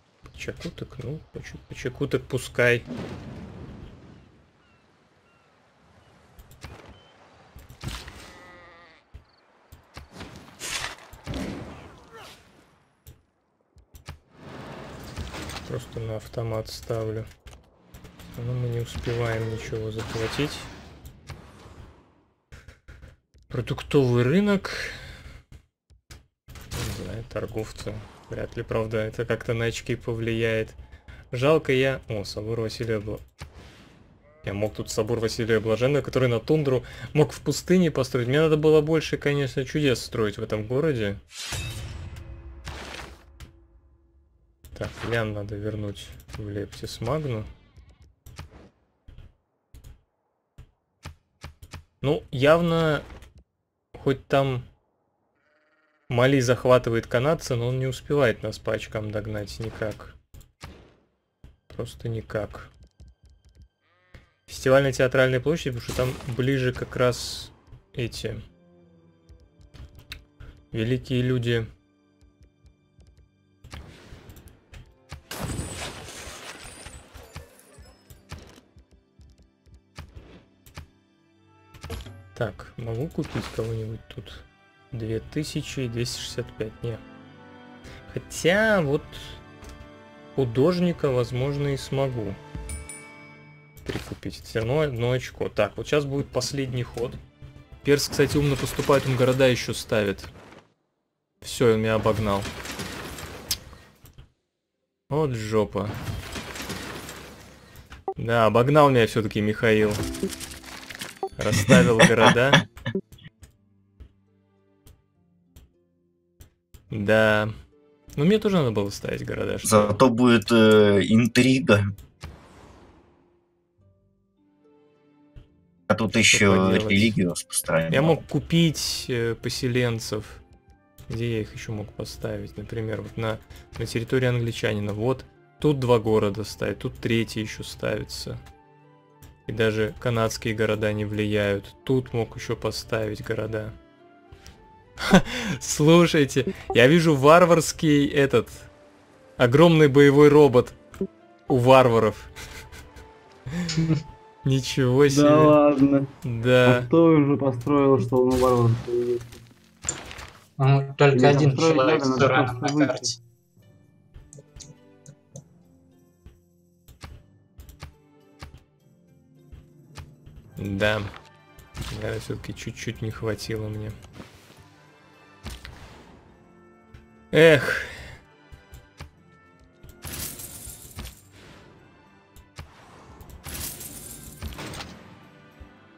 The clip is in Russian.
Чакуток, ну, Чакуток пускай. Просто на автомат ставлю. Но мы не успеваем ничего заплатить. Продуктовый рынок. Не знаю, торговцы. Вряд ли, правда, это как-то на очки повлияет. Жалко я... О, собор Василия Бла... Я мог тут собор Василия Блаженного, который на тундру мог в пустыне построить. Мне надо было больше, конечно, чудес строить в этом городе. Так, Лян надо вернуть в Лептис Магну. Ну, явно, хоть там Мали захватывает канадца, но он не успевает нас по очкам догнать никак. Просто никак. Фестивальная театральная площадь, потому что там ближе как раз эти великие люди. Так, могу купить кого-нибудь тут? 2265, не. Хотя вот художника, возможно, и смогу прикупить. Все равно одно очко. Так, вот сейчас будет последний ход. Перс, кстати, умно поступает, он города еще ставит. Все, он меня обогнал. Вот жопа. Да, обогнал меня все-таки Михаил. Расставил города. Да. Ну, мне тоже надо было ставить города. что. Зато будет э, интрига. А тут еще поделать? религию распространяют. Я мог купить э, поселенцев. Где я их еще мог поставить? Например, вот на, на территории англичанина. Вот тут два города ставить, тут третий еще ставится. И даже канадские города не влияют. Тут мог еще поставить города. Слушайте, я вижу варварский этот огромный боевой робот у варваров. Ничего Да себе. ладно. А Да. кто уже построил, что он у варваров появился? Ну, только один человек на карте. Да. Да, все-таки чуть-чуть не хватило мне. Эх.